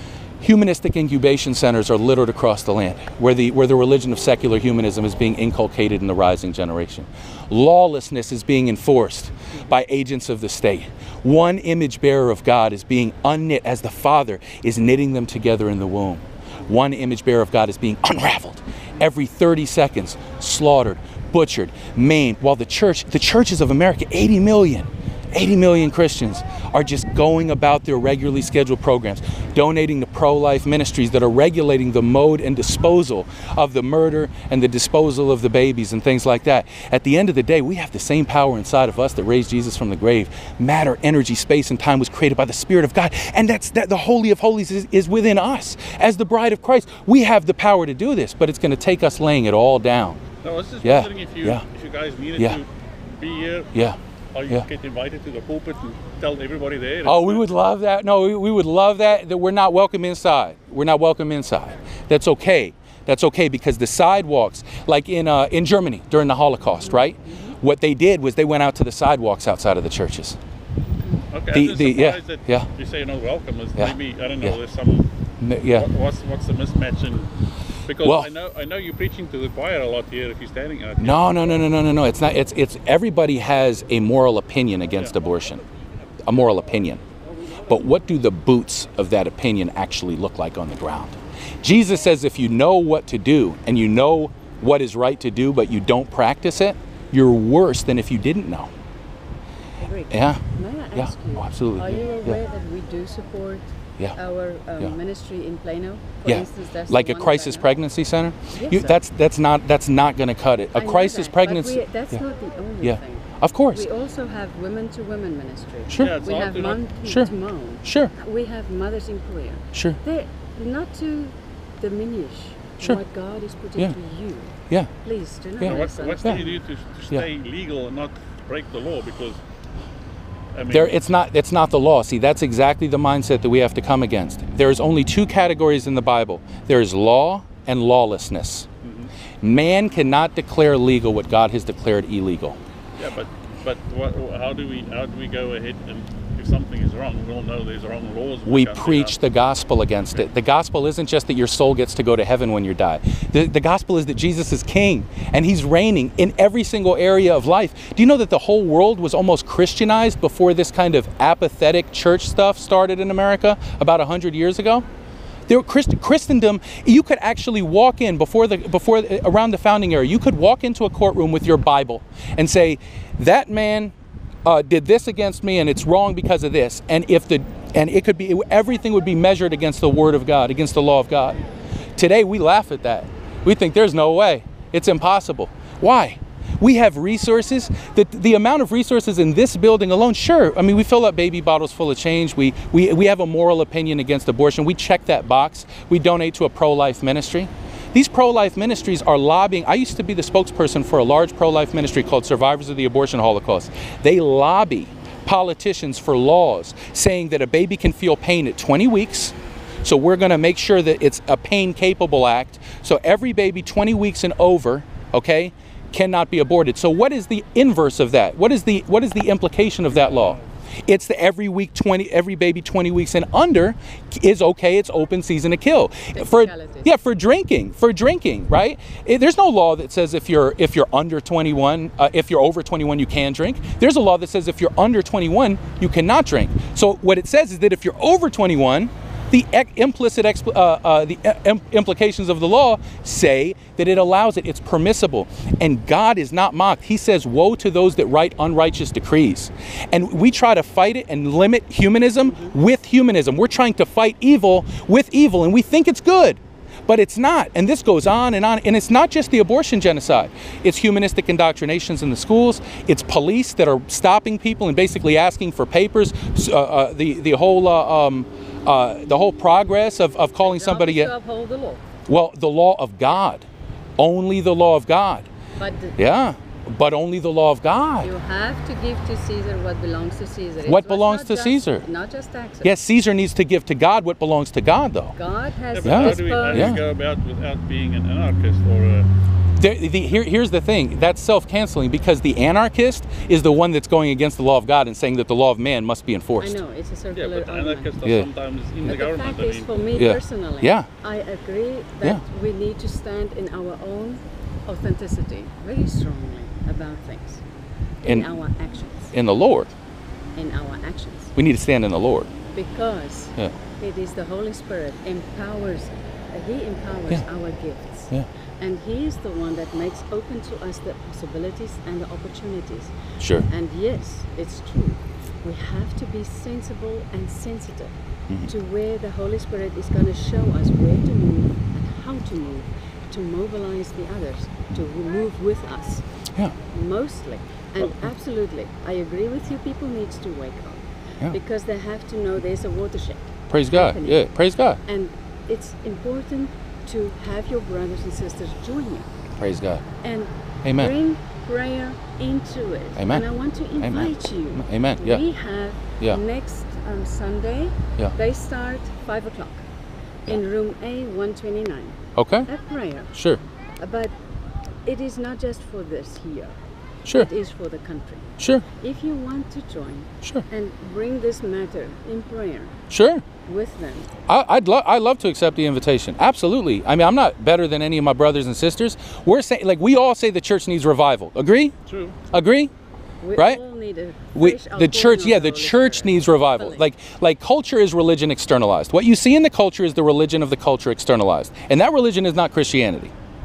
humanistic incubation centers are littered across the land where the where the religion of secular humanism is being inculcated in the rising generation. Lawlessness is being enforced by agents of the state. One image bearer of god is being unknit as the father is knitting them together in the womb. One image bearer of god is being unraveled every 30 seconds slaughtered butchered maimed while the church the churches of america 80 million 80 million Christians are just going about their regularly scheduled programs, donating to pro life ministries that are regulating the mode and disposal of the murder and the disposal of the babies and things like that. At the end of the day, we have the same power inside of us that raised Jesus from the grave. Matter, energy, space, and time was created by the Spirit of God. And that's that the Holy of Holies is, is within us. As the bride of Christ, we have the power to do this, but it's going to take us laying it all down. No, I was just Yeah, wondering if you yeah. if you guys needed Yeah. to be here, Yeah. Or you Yeah. get invited to the pulpit and tell everybody there. Oh, we would love that. No, we, we would love that. That we're not welcome inside. We're not welcome inside. That's okay. That's okay because the sidewalks, like in uh, in Germany during the Holocaust, right? What they did was they went out to the sidewalks outside of the churches. Okay, the- I'm just the- yeah, that yeah. you say you're not welcome. Is Yeah, Maybe I don't know. yeah. There's some. Yeah. What, what's what's the mismatch in? Because Well- I know I know you're preaching to the choir a lot here. If you're standing out here. No, no, no, no, no, no, no. It's not. It's it's everybody has a moral opinion against Yeah. abortion, a moral opinion. But what do the boots of that opinion actually look like on the ground? Jesus says if you know what to do and you know what is right to do, but you don't practice it, you're worse than if you didn't know. Rick, Yeah. May I Yeah. you? Oh, absolutely. Are you Yeah. aware that we do support Yeah. our um, Yeah. ministry in Plano? For Yeah, instance, there's like a crisis pregnancy center. Yes, You, sir. that's that's not that's not going to cut it. A I crisis that, but pregnancy. we- that's yeah. not the only Yeah. thing. Of course. We also have women to women ministry. Sure. Yeah, We have to mom Sure. to mom. Sure. We have mothers in prayer. Sure. They not to diminish Sure. what God is putting Yeah. to you. Yeah. Please do not Yeah. What, what misunderstand. do you do to, to Yeah. stay legal and not break the law? Because I mean, There, it's not. It's not the law. See, that's exactly the mindset that we have to come against. There's only two categories in the Bible. There is law and lawlessness. Mm-hmm. Man cannot declare legal what God has declared illegal. yeah, but but what, how do we how do we go ahead and something is wrong, we'll know there's wrong laws. We preach the gospel against it. The gospel isn't just that your soul gets to go to heaven when you die. The, the gospel is that Jesus is king and he's reigning in every single area of life. Do you know that the whole world was almost Christianized before this kind of apathetic church stuff started in America about 100 years ago? There, Christ, Christendom, you could actually walk in before the before around the founding era. You could walk into a courtroom with your Bible and say, "That man uh, did this against me, and it's wrong because of this." And if the and it could be everything would be measured against the Word of God, against the law of God. Today we laugh at that. We think there's no way. It's impossible. Why? We have resources. The, the amount of resources in this building alone, sure. I mean, we fill up baby bottles full of change. We, we, we have a moral opinion against abortion. We check that box. We donate to a pro life ministry. These pro life ministries are lobbying. I used to be the spokesperson for a large pro life ministry called Survivors of the Abortion Holocaust. They lobby politicians for laws saying that a baby can feel pain at 20 weeks. So we're going to make sure that it's a pain capable act. So every baby 20 weeks and over, okay, cannot be aborted. So what is the inverse of that? What is the what is the implication of that law? It's the every week 20 every baby 20 weeks and under is okay, it's open season to kill. For yeah, for drinking, for drinking, right? Eh, There's no law that says if you're if you're under 21, uh, if you're over 21, you can drink. There's a law that says if you're under 21, you cannot drink. So what it says is that if you're over 21, the implicit uh, uh, the uh, im- implications of the law say that it allows it. It's permissible, and God is not mocked. He says, "Woe to those that write unrighteous decrees," and we try to fight it and limit humanism with humanism. We're trying to fight evil with evil, and we think it's good. But it's not. And this goes on and on. And it's not just the abortion genocide, it's humanistic indoctrinations in the schools, it's police that are stopping people and basically asking for papers. Uh, uh, the, the, whole, uh, um, uh, the whole progress of, of calling somebody. Job A, uphold the law. well, the law of God, only the law of God. But the, Yeah. but only the law of God. You have to give to Caesar what belongs to Caesar. It What was belongs to just- Caesar? Not just taxes. Yes, Caesar needs to give to God what belongs to God, though. God Yeah, has but Yeah. how do we, how do Yeah. we go about without being an anarchist or a The, the, here, here's the thing that's self canceling because the anarchist is the one that's going against the law of God and saying that the law of man must be enforced. I know it's a circular yeah, circular but argument. anarchists are Yeah. sometimes in the But the government. fact I is, mean, for me Yeah. personally, Yeah. I agree that Yeah. we need to stand in our own authenticity very strongly about things, in, In- our actions, In the Lord. in our actions, We need to stand in the Lord. because Yeah. it is the Holy Spirit empowers. uh, He empowers Yeah. our gifts, Yeah. And He is the one that makes open to us the possibilities and the opportunities. Sure. And yes, it's true. We have to be sensible and sensitive Mm-hmm. to where the Holy Spirit is going to show us where to move and how to move, to mobilize the others, to move with us, Yeah. mostly. And absolutely, I agree with you, people need to wake up. Yeah. Because they have to know there's a watershed. Praise God. happening. Yeah. Praise God. And it's important to have your brothers and sisters join you Praise God. and Amen. bring prayer into it. Amen. And I want to Amen. invite you. Amen. Yeah. We have Yeah. next um, Sunday. Yeah. They start five o'clock in room A, one twenty nine. Okay. That prayer, Sure. but it is not just for this here. Sure. It is for the country. Sure. If you want to join Sure. and bring this matter in prayer Sure. with them, I, I'd love I love to accept the invitation. Absolutely. I mean, I'm not better than any of my brothers and sisters. We're saying like we all say the church needs revival. Agree? true. Agree? we Right? all need a We, the church, yeah, the Holy church Spirit. needs revival. Fully. Like, like culture is religion externalized. What you see in the culture is the religion of the culture externalized, and that religion is not Christianity,